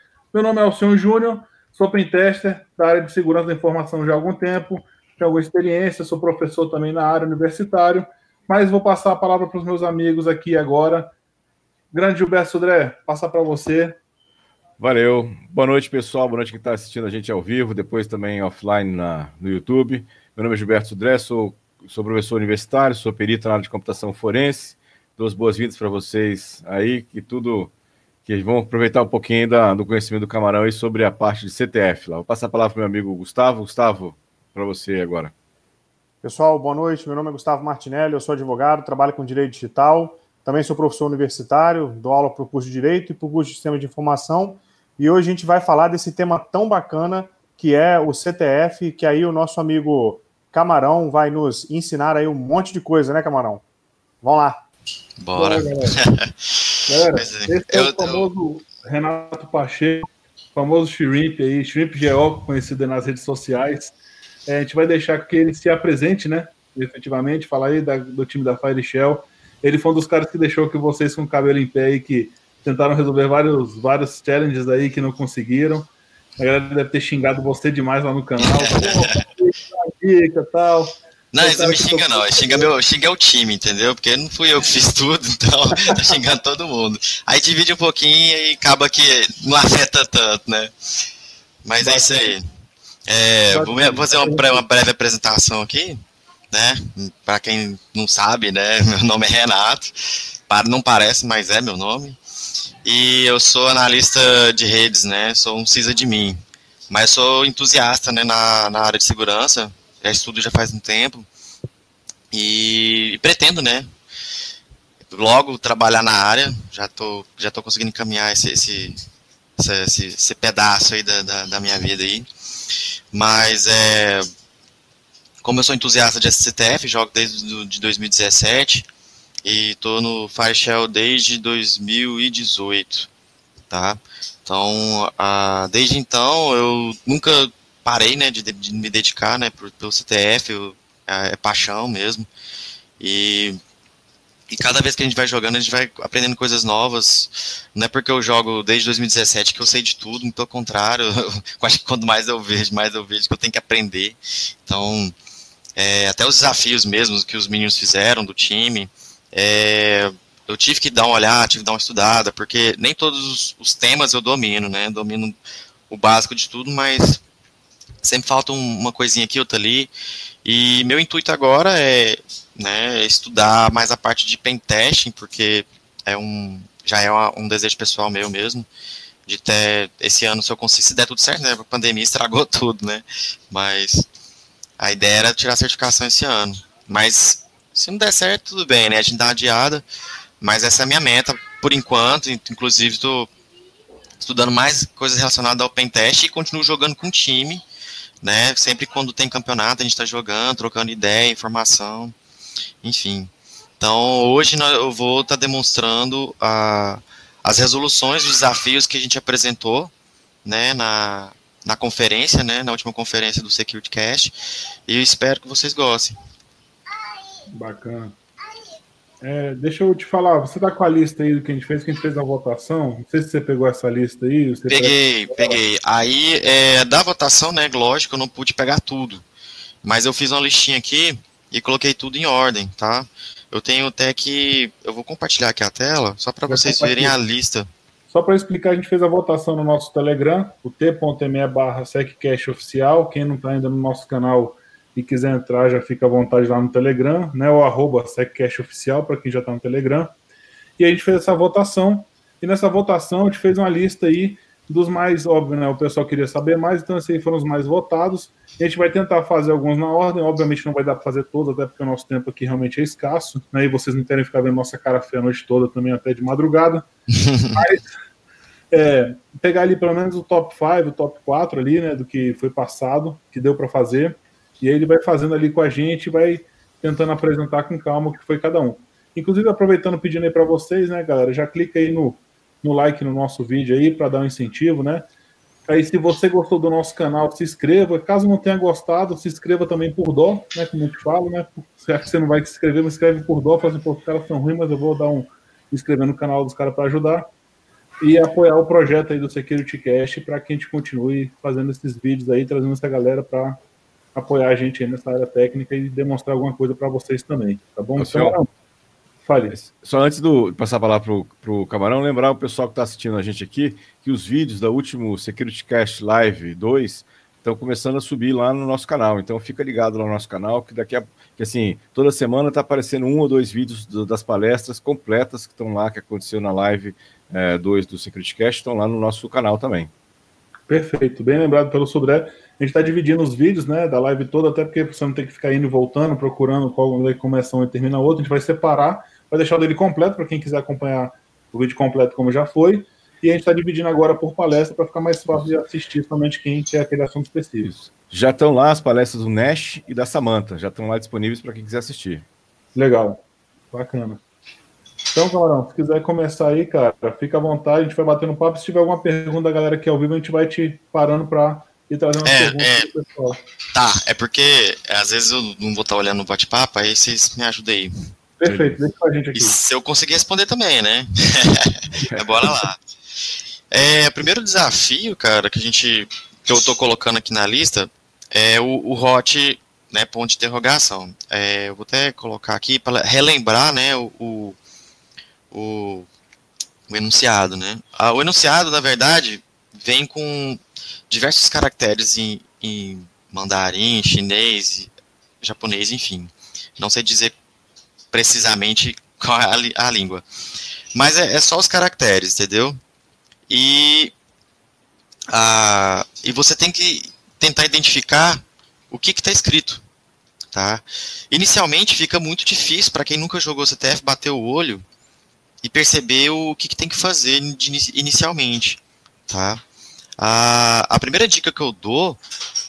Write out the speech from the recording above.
Meu nome é Alcion Júnior, sou pentester da área de segurança da informação já há algum tempo tenho alguma experiência, sou professor também na área universitária, mas vou passar a palavra para os meus amigos aqui agora. Grande Gilberto Sodré, passar para você. Valeu. Boa noite, pessoal. Boa noite quem está assistindo a gente ao vivo, depois também offline na, no YouTube. Meu nome é Gilberto Sodré, sou, sou professor universitário, sou perito na área de computação forense. Dou as boas-vindas para vocês aí, que tudo que vão aproveitar um pouquinho da, do conhecimento do Camarão aí sobre a parte de CTF. Lá. Vou passar a palavra para o meu amigo Gustavo. Gustavo, para você agora. Pessoal, boa noite. Meu nome é Gustavo Martinelli, eu sou advogado, trabalho com direito digital, também sou professor universitário, dou aula para o curso de direito e para o curso de sistema de informação. E hoje a gente vai falar desse tema tão bacana que é o CTF, que aí o nosso amigo Camarão vai nos ensinar aí um monte de coisa, né, Camarão? Vamos lá. Bora. galera. galera, esse é o famoso Renato Pacheco, famoso Shrimp aí, Shrimp GO, conhecido nas redes sociais. É, a gente vai deixar que ele se apresente, né? Efetivamente, falar aí da, do time da Fire Shell. Ele foi um dos caras que deixou que vocês com o cabelo em pé e que tentaram resolver vários, vários challenges aí que não conseguiram. A galera deve ter xingado você demais lá no canal. dica tal. Não, isso não me xinga, não. Xinga, meu, xinga o time, entendeu? Porque não fui eu que fiz tudo, então tá xingando todo mundo. Aí divide um pouquinho e acaba que não afeta tanto, né? Mas é isso aí. É, vou fazer uma, uma, breve apresentação aqui, né? Para quem não sabe, né? Meu nome é Renato. Não parece, mas é meu nome. E eu sou analista de redes, né? Sou um CISA de mim. Mas sou entusiasta né, na, na área de segurança. Já estudo já faz um tempo. E, e pretendo, né? Logo trabalhar na área. Já tô, já tô conseguindo encaminhar esse, esse, esse, esse pedaço aí da, da, da minha vida aí. Mas é, como eu sou entusiasta de SCTF, jogo desde do, de 2017 e estou no Fireshell desde 2018, tá? Então, a, desde então eu nunca parei, né, de, de me dedicar, né, pro, pelo CTF, eu, é, é paixão mesmo. E e cada vez que a gente vai jogando, a gente vai aprendendo coisas novas. Não é porque eu jogo desde 2017 que eu sei de tudo, muito ao contrário. Eu acho que quanto mais eu vejo, mais eu vejo que eu tenho que aprender. Então, é, até os desafios mesmos que os meninos fizeram do time, é, eu tive que dar uma olhada, tive que dar uma estudada, porque nem todos os, os temas eu domino, né? Domino o básico de tudo, mas sempre falta uma coisinha aqui, outra ali. E meu intuito agora é né, estudar mais a parte de pentesting, porque é um, já é um desejo pessoal meu mesmo, de ter esse ano, se eu conseguir, se der tudo certo, né, a pandemia estragou tudo, né, mas a ideia era tirar a certificação esse ano, mas se não der certo, tudo bem, né, a gente dá adiada, mas essa é a minha meta, por enquanto, inclusive estou estudando mais coisas relacionadas ao pentest e continuo jogando com time, né? Sempre quando tem campeonato, a gente está jogando, trocando ideia, informação, enfim. Então, hoje eu vou estar tá demonstrando a, as resoluções dos desafios que a gente apresentou, né, na, na conferência, né, na última conferência do Security Cast, e eu espero que vocês gostem. Bacana. É, deixa eu te falar, você tá com a lista aí do que a gente fez, que a gente fez a votação? Não sei se você pegou essa lista aí. peguei, peguei. Aí, é, da votação, né, lógico, eu não pude pegar tudo. Mas eu fiz uma listinha aqui e coloquei tudo em ordem, tá? Eu tenho até que. Eu vou compartilhar aqui a tela, só para vocês verem a lista. Só para explicar, a gente fez a votação no nosso Telegram, o t.me barra oficial. Quem não está ainda no nosso canal e quiser entrar, já fica à vontade lá no Telegram, né? O arroba Oficial, para quem já está no Telegram. E a gente fez essa votação. E nessa votação a gente fez uma lista aí dos mais óbvios, né? O pessoal queria saber mais, então esses aí foram os mais votados. A gente vai tentar fazer alguns na ordem, obviamente não vai dar para fazer todos, até porque o nosso tempo aqui realmente é escasso, né? E vocês não querem ficar vendo nossa cara feia a noite toda também, até de madrugada. Mas é, pegar ali pelo menos o top 5, o top 4 ali, né? Do que foi passado, que deu para fazer. E aí ele vai fazendo ali com a gente, vai tentando apresentar com calma o que foi cada um. Inclusive, aproveitando, pedindo aí para vocês, né, galera, já clica aí no, no like no nosso vídeo aí para dar um incentivo, né? Aí, se você gostou do nosso canal, se inscreva. Caso não tenha gostado, se inscreva também por dó, né? Como eu te falo, né? Será que você não vai se inscrever, me inscreve por dó. Fala assim, pô, os caras são ruins, mas eu vou dar um inscrever no canal dos caras para ajudar. E apoiar o projeto aí do Security Cast para que a gente continue fazendo esses vídeos aí, trazendo essa galera para apoiar a gente aí nessa área técnica e demonstrar alguma coisa para vocês também, tá bom? Então, Fale. Só antes de passar a palavra para o Camarão, lembrar o pessoal que está assistindo a gente aqui que os vídeos da último Security Cast Live 2 estão começando a subir lá no nosso canal. Então fica ligado lá no nosso canal, que daqui a que assim, toda semana está aparecendo um ou dois vídeos do, das palestras completas que estão lá, que aconteceu na live 2 é, do Security Cast, estão lá no nosso canal também. Perfeito, bem lembrado pelo Sodré. A gente está dividindo os vídeos né, da live toda, até porque você não tem que ficar indo e voltando, procurando qual começa um e termina outro. A gente vai separar vai deixar o dele completo para quem quiser acompanhar o vídeo completo como já foi. E a gente está dividindo agora por palestra para ficar mais fácil de assistir somente quem quer aquele assunto específico. Já estão lá as palestras do Nash e da Samantha, já estão lá disponíveis para quem quiser assistir. Legal, bacana. Então, camarão, se quiser começar aí, cara, fica à vontade, a gente vai batendo papo. Se tiver alguma pergunta da galera aqui ao vivo, a gente vai te parando para ir trazendo é, perguntas é, pro pessoal. Tá, é porque às vezes eu não vou estar olhando no bate-papo, aí vocês me ajudem aí. Perfeito, deixa com a gente aqui. E se eu conseguir responder também, né? é, bora lá. É, o primeiro desafio, cara, que a gente. que eu tô colocando aqui na lista é o, o hot, né, ponto de interrogação. É, eu vou até colocar aqui para relembrar, né, o, o, o, o enunciado, né? O enunciado, na verdade, vem com diversos caracteres em, em mandarim, chinês, japonês, enfim. Não sei dizer precisamente qual é a, a língua. Mas é, é, só os caracteres, entendeu? E, a, e você tem que tentar identificar o que está escrito. Tá? Inicialmente fica muito difícil para quem nunca jogou CTF bater o olho e perceber o que, que tem que fazer inicialmente. Tá? A, a primeira dica que eu dou